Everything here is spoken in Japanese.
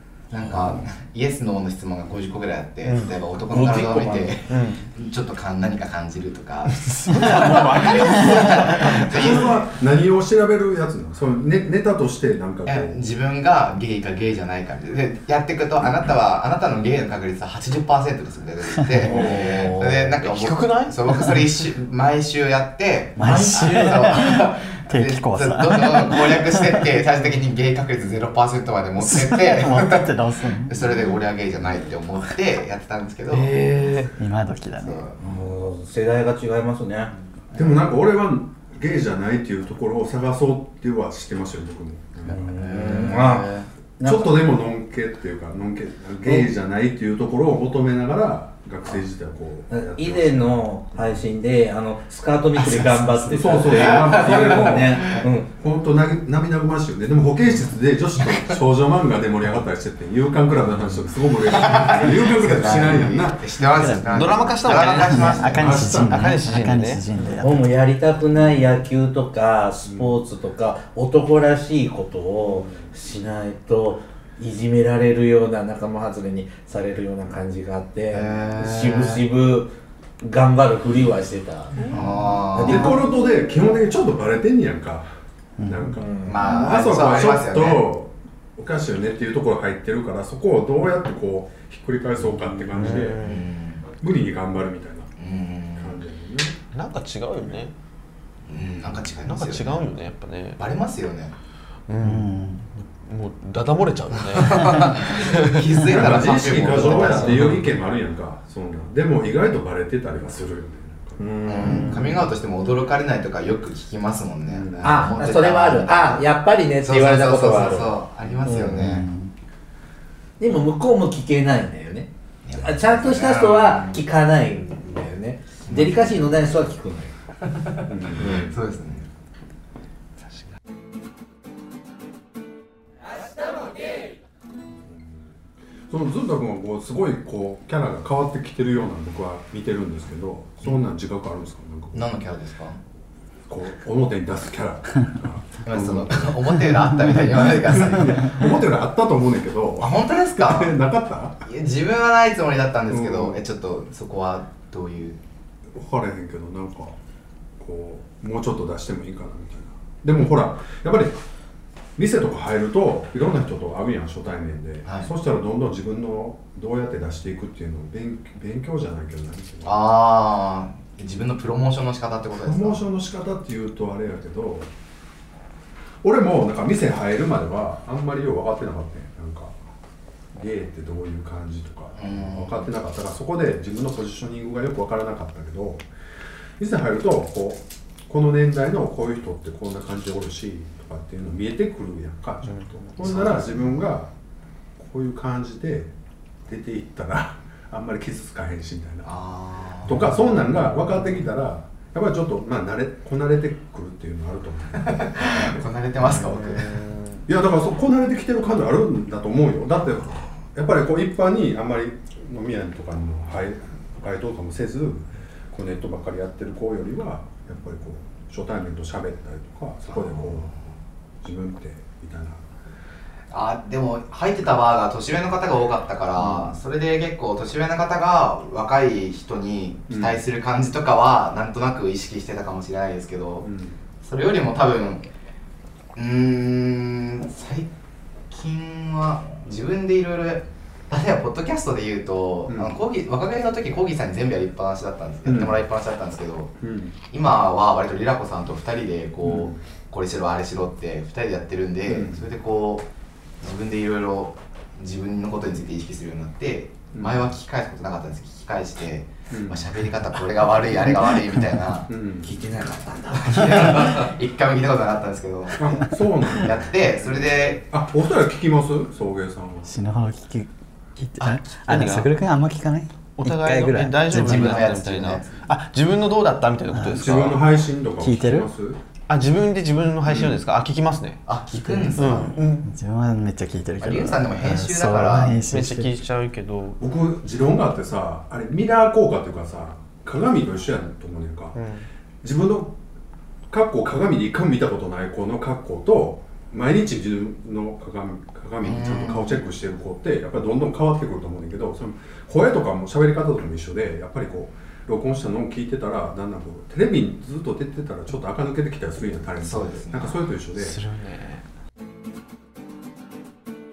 なんかイエスノーの質問が50個ぐらいあって、例えば男の体を見て、ちょっとかん何か感じるとかそれは何を調べるやつなのそのネネタとしてなんかこいやう自分がゲイかゲイじゃないかみたいなでやっていくとあなたはあなたのゲイの確率は80%ですみたいなこと言ってそれでなんか僕低くないそう僕それ一週毎週やって毎 週あそう定期考察でどんどんどんどん攻略してって最終的にゲイ確率0%まで持ってっ て持ってってどうすんのそれで俺はゲイじゃないって思ってやってたんですけど、今時だねもう世代が違いますねでもなんか俺はゲイじゃないっていうところを探そうってはしてましたよ僕も、あちょっとでものんけっていうかのんけゲイじゃないっていうところを求めながら学生時代はこうやってまし以た前の配信であのスカートめくり頑張ってたそうっそてういう頑張ってたそれもね、うん本当な涙ぐましいよねでも保健室で女子と少女漫画で盛り上がったりしてて勇敢クラブの話とかすごい盛り上がってて勇敢クラブしないやんなしてますしてますドラマ化したもんねドラマ化しました赤西仁ね赤西仁ね赤西仁でやっもうやりたくない野球とかスポーツとか、男らしいことをしないといじめられるような仲間外れにされるような感じがあって渋々頑張るふりはしてた、あーデコルトで基本的にちょっとバレてんねやんか、なんか、まああそこそうはあちりょますっよねとおかしいよねっていうところ入ってるからそこをどうやってこうひっくり返そうかって感じで無理に頑張るみたいなう感んじだよねなんか違うよねうんなんか違いなんかます違うよよねねやっぱねバレますよねもうダダ漏れちゃうよ ね気づいただ らから自意識過剰やってういう意見もあるやんかそんなんでも意外とバレてたりはするよねんカミングアウトしても驚かれないとかよく聞きますもんねあそれはあるあやっぱりねってそう言わそうれたそうことそうはあるそうありますよねでも向こうも聞けないんだよねあちゃんとした人は聞かないんだよねデリカシーのない人は聞くのよそうですねそのずんた君はこうすごいこうキャラが変わってきてるような僕は見てるんですけどそんなん自覚あるんですかなんか何のキャラですかこう表に出すキャラ 今その 表裏あったみたいに言わないでください 表裏あったと思うねんけどあ本当ですか なかったいや自分はないつもりだったんですけどうんえちょっとそこはどういう分からへんけどなんかこうもうちょっと出してもいいかなみたいなでもほらやっぱり店とか入るといろんな人と会うやん初対面で、はいそしたらどんどん自分のどうやって出していくっていうのを勉勉強じゃないけどなんですけどああ自分のプロモーションの仕方ってことプでロすモーかションの仕方っていうとあれやけど俺もなんか店入るまではあんまりよう分かってなかったねなんかゲイってどういう感じとかうん分かってなかったからそこで自分のポジショニングがよく分からなかったけど店入るとこうこの年代のこういう人ってこんな感じでおるしとかっていうの見えてくるやんかちょっと、ほんなら自分がこういう感じで出ていったらあんまり傷つかへんしみたいなあとかそんなんが分かってきたらやっぱりちょっとまあ慣れこなれてくるっていうのはあると思うあこなれてますか僕いやだからそこなれてきてる感じあるんだと思うよだってやっぱりこう一般にあんまり飲み屋とかにも入街とかもせずこうネットばっかりやってる子よりはやっぱりこう初対面と喋ったりとかそこでこう自分ってみたいなあでも入ってたバーが年上の方が多かったから、それで結構年上の方が若い人に期待する感じとかは、なんとなく意識してたかもしれないですけど、それよりも多分うーん最近は自分でいろいろ例えばポッドキャストで言うと、うんあの講義若返りの時コーギーさんに全部やりっぱなしだったんです、うんやってもらいっぱなしだったんですけど、うん今は割とリラコさんと2人でこう、うんこれしろあれしろって2人でやってるんで、うんそれでこう自分でいろいろ自分のことについて意識するようになって、うん前は聞き返すことなかったんですけど聞き返して、うんまあ喋り方これが悪いあれが悪いみたいなうん聞いてなかったんだ一回も聞いたことなかったんですけどあそうなんだやってそれであお二人聞きます送迎さんは死ぬほど聞き聞いてああ何でがも桜君あんま聞かないお互いの一回えぐらい大丈夫自分のやつみたい自分のなやつあ自分のどうだったみたいなことです自か分の配信とかを聞いてるますあ自分で自分の配信をですか、あ聞きますねあ聞くんですうか、ん自分はめっちゃ聞いてるけどリュウさんでも編集だからそう編めっ集ちゃして聞いるちゃうけど僕持論があってさあれミラー効果っていうかさ鏡と一緒やと思うねんか、自分の格好を鏡で一回も見たことない子の格好と毎日自分の鏡鏡でちゃんと顔チェックしてる子ってやっぱりどんどん変わってくると思うんだけどその声とかも喋り方とかも一緒でやっぱりこう録音したのを聞いてたらだんだんこうテレビにずっと出てたらちょっと垢抜けてきたりするようなタレントそうですねなんかそういうのと一緒で。するね